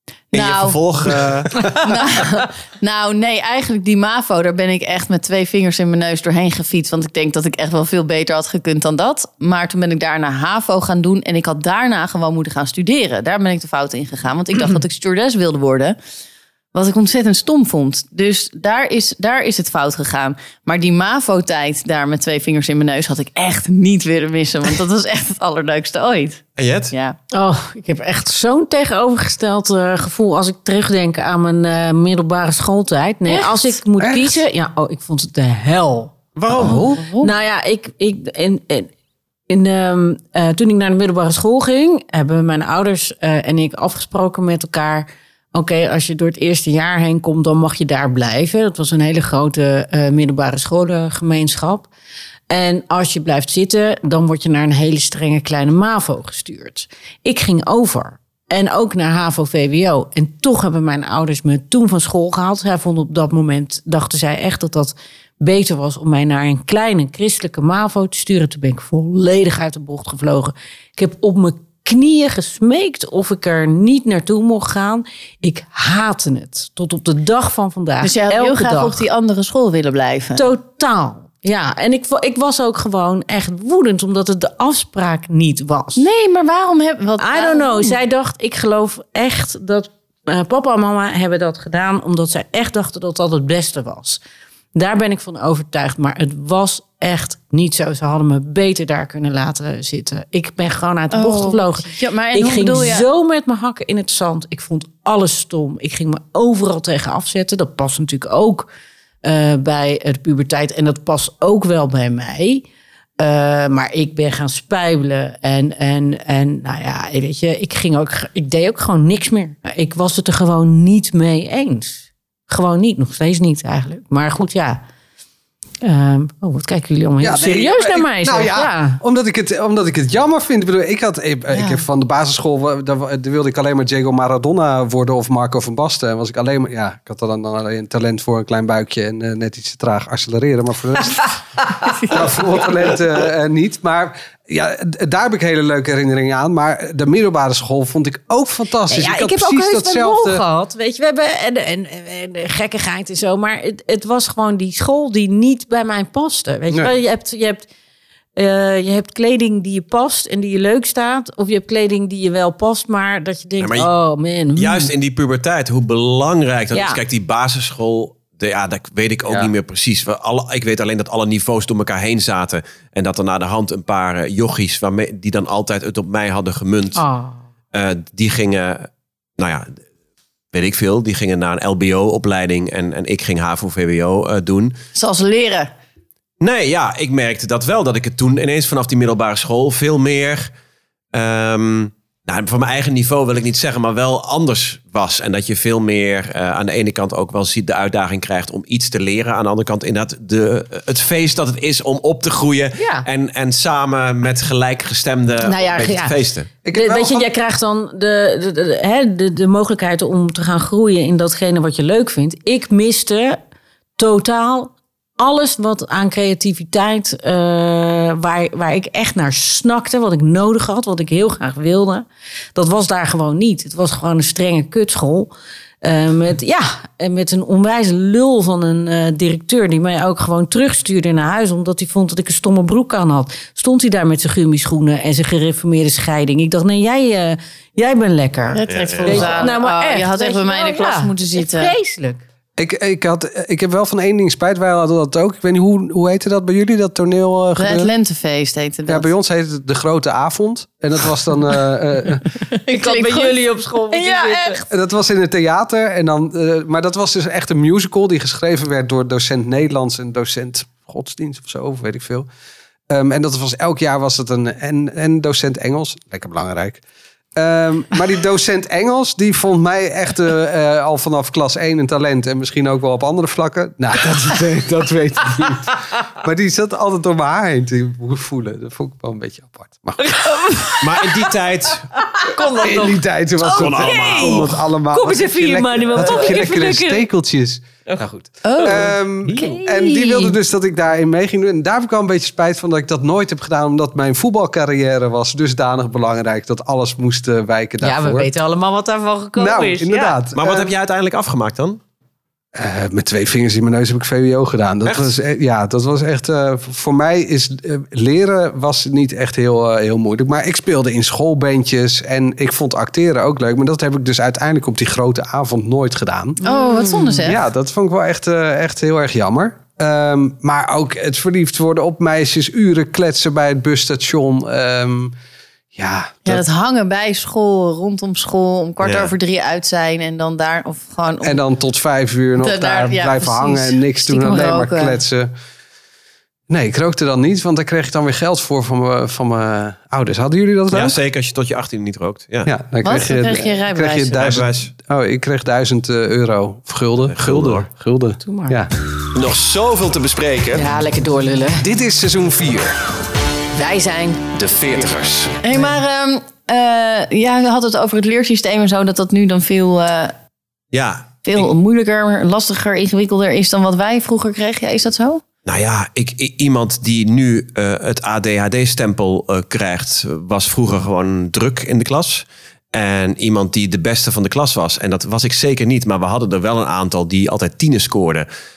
In je Nou. vervolg... eh, nou, nou, nee, eigenlijk die MAVO, daar ben ik echt met twee vingers in mijn neus doorheen gefietst. Want ik denk dat ik echt wel veel beter had gekund dan dat. Maar toen ben ik daarna HAVO gaan doen. En ik had daarna gewoon moeten gaan studeren. Daar ben ik de fout in gegaan. Want ik dacht dat ik stewardess wilde worden. Wat ik ontzettend stom vond. Dus daar is, daar is het fout gegaan. Maar die MAVO-tijd daar met twee vingers in mijn neus... had ik echt niet willen missen. Want dat was echt het allerleukste ooit. en Jet? Ja. Oh, ik heb echt zo'n tegenovergesteld eh, gevoel als ik terugdenk aan mijn eh, middelbare schooltijd. Nee, Echt? als ik moet Echt? kiezen, ja, oh, ik vond het de hel. Waarom? Nou ja, ik, ik, in, in, in, ehm, eh, toen ik naar de middelbare school ging, hebben mijn ouders eh, en ik afgesproken met elkaar. Oké, als je door het eerste jaar heen komt, dan mag je daar blijven. Dat was een hele grote eh, middelbare scholengemeenschap. En als je blijft zitten, dan word je naar een hele strenge kleine MAVO gestuurd. Ik ging over. En ook naar HAVO-VWO. En toch hebben mijn ouders me toen van school gehaald. Zij vonden op dat moment, dachten zij echt dat dat beter was om mij naar een kleine christelijke MAVO te sturen. Toen ben ik volledig uit de bocht gevlogen. Ik heb op mijn knieën gesmeekt of ik er niet naartoe mocht gaan. Ik haatte het. Tot op de dag van vandaag. Dus jij had heel graag dag. op die andere school willen blijven. Totaal. Ja, en ik, ik was ook gewoon echt woedend omdat het de afspraak niet was. Nee, maar waarom heb... Wat, I don't know. Zij dacht, ik geloof echt dat eh, papa en mama hebben dat gedaan omdat zij echt dachten dat dat het beste was. Daar ben ik van overtuigd, maar het was echt niet zo. Ze hadden me beter daar kunnen laten zitten. Ik ben gewoon uit de bocht Oh, gevlogen. ja, maar en ik hoe ging je? zo met mijn hakken in het zand. Ik vond alles stom. Ik ging me overal tegen afzetten. Dat past natuurlijk ook eh, bij het puberteit. En dat past ook wel bij mij. Eh, maar ik ben gaan spijbelen. En, en, en nou ja, weet je, ik, ging ook, ik deed ook gewoon niks meer. Ik was het er gewoon niet mee eens. Gewoon niet, nog steeds niet eigenlijk. Maar goed, ja. Ehm, oh, wat kijken jullie allemaal heel nee, serieus naar ik- mij? Nou ja, ja. Omdat, ik het, omdat ik het jammer vind. Ik, bedoel, ik, had, ik, heb van de basisschool, daar, daar wilde ik alleen maar Diego Maradona worden of Marco van Basten. En was ik alleen maar, ja, ik had dan, dan alleen talent voor een klein buikje en eh, net iets te traag accelereren. Maar voor de rest, ja, voor talent eh, eh, niet. Maar ja, daar heb ik hele leuke herinneringen aan. Maar de middelbare school vond ik ook fantastisch. Ja, ik ik, had heb ook precies heus mijn rol datzelfde. gehad. Weet je, we hebben en, en, en, en de gekkigheid en zo. Maar het, het was gewoon die school die niet bij mij paste. Weet je Nee. je hebt, je hebt, eh, je hebt kleding die je past en die je leuk staat. Of je hebt kleding die je wel past, maar dat je denkt, Ja, maar oh man. hmm. Juist in die puberteit, hoe belangrijk dat Ja. is. Kijk, die basisschool, ja, dat weet ik ook Ja. niet meer precies. We alle, ik weet alleen dat alle niveaus door elkaar heen zaten. En dat er na de hand een paar eh, jochies, waarmee, die dan altijd het op mij hadden gemunt. Oh. eh, die gingen, nou ja, weet ik veel. Die gingen naar een LBO-opleiding en, en ik ging HAVO-VWO eh, doen. Zoals leren. Nee, ja, ik merkte dat wel. Dat ik het toen ineens vanaf die middelbare school veel meer... ehm, nou, van mijn eigen niveau wil ik niet zeggen, maar wel anders was. En dat je veel meer eh, aan de ene kant ook wel ziet de uitdaging krijgt om iets te leren. Aan de andere kant inderdaad de, het feest dat het is om op te groeien. Ja. En, en samen met gelijkgestemden Nou ja, feesten. Ik De- weet je, jij krijgt dan de, de, de, hè, de, de mogelijkheid om te gaan groeien in datgene wat je leuk vindt. Ik miste totaal alles wat aan creativiteit, eh, waar, waar ik echt naar snakte, wat ik nodig had, wat ik heel graag wilde. Dat was daar gewoon niet. Het was gewoon een strenge kutschool. Eh, met, ja, en met een onwijs lul van een eh, directeur die mij ook gewoon terugstuurde naar huis. Omdat hij vond dat ik een stomme broek aan had. Stond hij daar met zijn gummischoenen en zijn gereformeerde scheiding. Ik dacht, nee, jij, eh, jij bent lekker. Nou, maar Oh, echt, je had echt bij mij in de klas ja. moeten zitten. Vreselijk. Ik, ik, had, ik heb wel van één ding spijt. Wij hadden dat ook. Ik weet niet, hoe, hoe heette dat bij jullie, dat toneel? eh, Het lentefeest heette dat. Ja, bij ons heette het de grote avond. En dat was dan. eh, eh, Ik had bij jullie op school moeten Ja, zitten. echt. en dat was in het theater. En dan, eh, maar dat was dus echt een musical die geschreven werd door docent Nederlands en docent godsdienst of zo, of weet ik veel. Ehm, en dat was elk jaar was het een en, en docent Engels, lekker belangrijk. Ehm, maar die docent Engels, die vond mij echt eh, eh, al vanaf klas 1 een talent. En misschien ook wel op andere vlakken. Nou, dat, weet- dat weet ik niet. Maar die zat altijd door mijn haar heen te voelen. Dat vond ik wel een beetje apart. Maar. Maar in die tijd, Kon dat In nog? die tijd was het allemaal. Kon het allemaal. Kom eens Wat even hier, man. Wat heb je lekkere lekker. Stekeltjes. Nou goed. Oh, Ehm, En die wilde dus dat ik daarin mee ging doen. En daar heb ik wel een beetje spijt van dat ik dat nooit heb gedaan. Omdat mijn voetbalcarrière was dusdanig belangrijk dat alles moest eh, wijken Ja, daarvoor. we weten allemaal wat daarvan gekomen nou, is. inderdaad. Maar wat Eh, heb jij uiteindelijk afgemaakt dan? Eh, met twee vingers in mijn neus heb ik VWO gedaan. Dat Echt? was, e- ja, dat was echt. eh, voor mij is eh, leren was niet echt heel, heel moeilijk. Maar ik speelde in schoolbandjes en ik vond acteren ook leuk. Maar dat heb ik dus uiteindelijk op die grote avond nooit gedaan. oh wat zonde zeg. Ja, dat vond ik wel echt, eh, echt heel erg jammer. Ehm, maar ook het verliefd worden op meisjes, uren kletsen bij het busstation. Ehm, ja, Ja, dat- dat hangen bij school, rondom school, om kwart Ja. over drie uit zijn en dan daar of gewoon. Om, en dan tot vijf uur nog Da- daar, daar- ja, blijven precies. hangen en niks doen, Stiekem alleen maar kletsen. Nee, ik rookte dan niet, want daar kreeg ik dan weer geld voor van mijn, van mijn ouders. Hadden jullie dat wel? Ja, zeker als je tot je 18 niet rookt. Ja. Ja, dan Wat? kreeg je, Dan kreeg je rijbewijs. kreeg je duizend, Rijbewijs. oh, ik kreeg duizend eh, euro. Of gulden. gulden. Gulden. Gulden. Doe maar. Ja. Nog zoveel te bespreken. Ja, lekker doorlullen. Dit is seizoen 4. Wij zijn De veertigers. Hé, maar ehm eh, ja, je had het over het leersysteem en zo, dat dat nu dan veel, eh, Ja, veel moeilijker, lastiger, ingewikkelder is dan wat wij vroeger kregen. Ja, is dat zo? Nou ja, ik, iemand die nu eh, het ADHD-stempel eh, krijgt, was vroeger gewoon druk in de klas. En iemand die de beste van de klas was, en dat was ik zeker niet, maar we hadden er wel een aantal die altijd tienen scoorden.